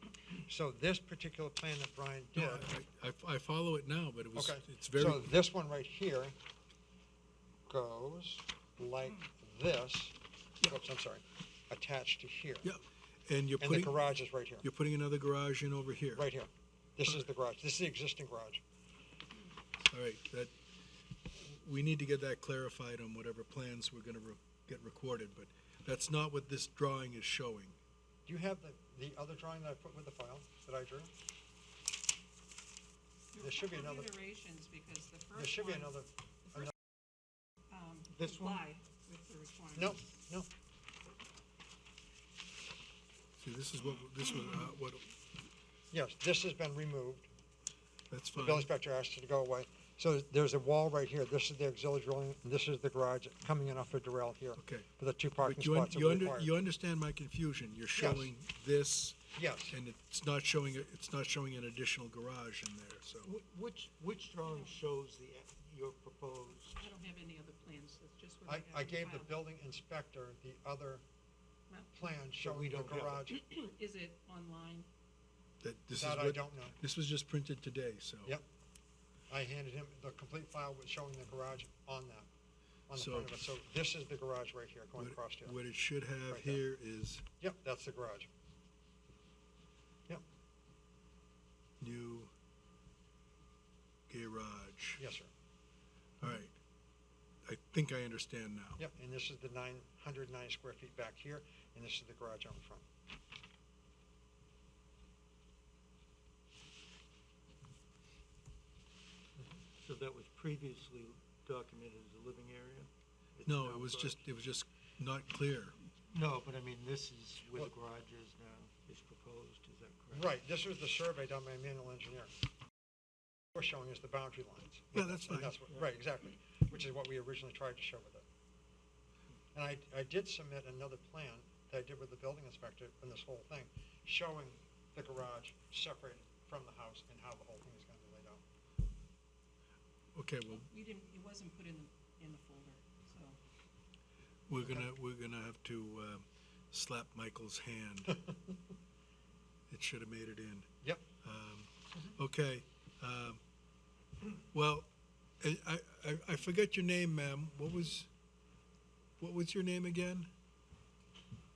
so this particular plan that Brian did, No, I, I, I follow it now, but it was, Okay. it's very, so this one right here goes like this. Yeah. Oops, I'm sorry, attached to here. yeah, and you're And the putting, garage is right here, you're putting another garage in over here. right here. This is the garage. This is the existing garage. All right, that, we need to get that clarified on whatever plans we're gonna re- get recorded, but that's not what this drawing is showing. Do you have the, the other drawing that I put with the file that I drew? There There should be another- Iterations, because the There first should be one, another, um, this one? complied with the requirements. no, no, See, this is what, this was, uh, what, yes, this has been removed. that's The fine. building inspector asked it to go away. So there's a wall right here. This is the auxiliary dwelling, and this is the garage coming in off of Durrell here. Okay. For the two parking But you, un- spots that you were under, required. you understand my confusion, you're showing this, Yes. and it's not showing, a- it's not showing an additional garage in there, so. Wh- Which, which drawing shows the, your proposed? I don't have any other plans, that's just what I I, have. I in gave the file. building inspector the other Well- plan showing the don't have it. garage. Is it online? That, this is That I what- don't know. This was just printed today, so. Yep. I handed him the complete file with showing the garage on that, on the So- front of it. So this is the garage right here going What, across here. what it should have Right there. here is Yep, that's the garage. Yep, new garage. yes, sir. All right. I think I understand now. Yep, and this is the nine hundred nine square feet back here, and this is the garage on the front. So that was previously documented as a living area? It's No, now it was garage. just, it was just not clear. No, but I mean, this is where the Well- garage is now, is proposed, is that correct? Right, this was the survey done by a manual engineer. We're showing is the boundary lines. Yeah, that's And fine. what- Right, exactly, which is what we originally tried to show with it. And I, I did submit another plan that I did with the building inspector in this whole thing, showing the garage separated from the house and how the whole thing is gonna be laid out. Okay, well, We didn't, it wasn't put in, the in the folder, so. we're gonna, we're gonna have to, uh, slap Michael's hand. It should have made it in. Yep, Um, Okay. um, Well, I, I- I, I forget your name, ma'am. What was, what was your name again?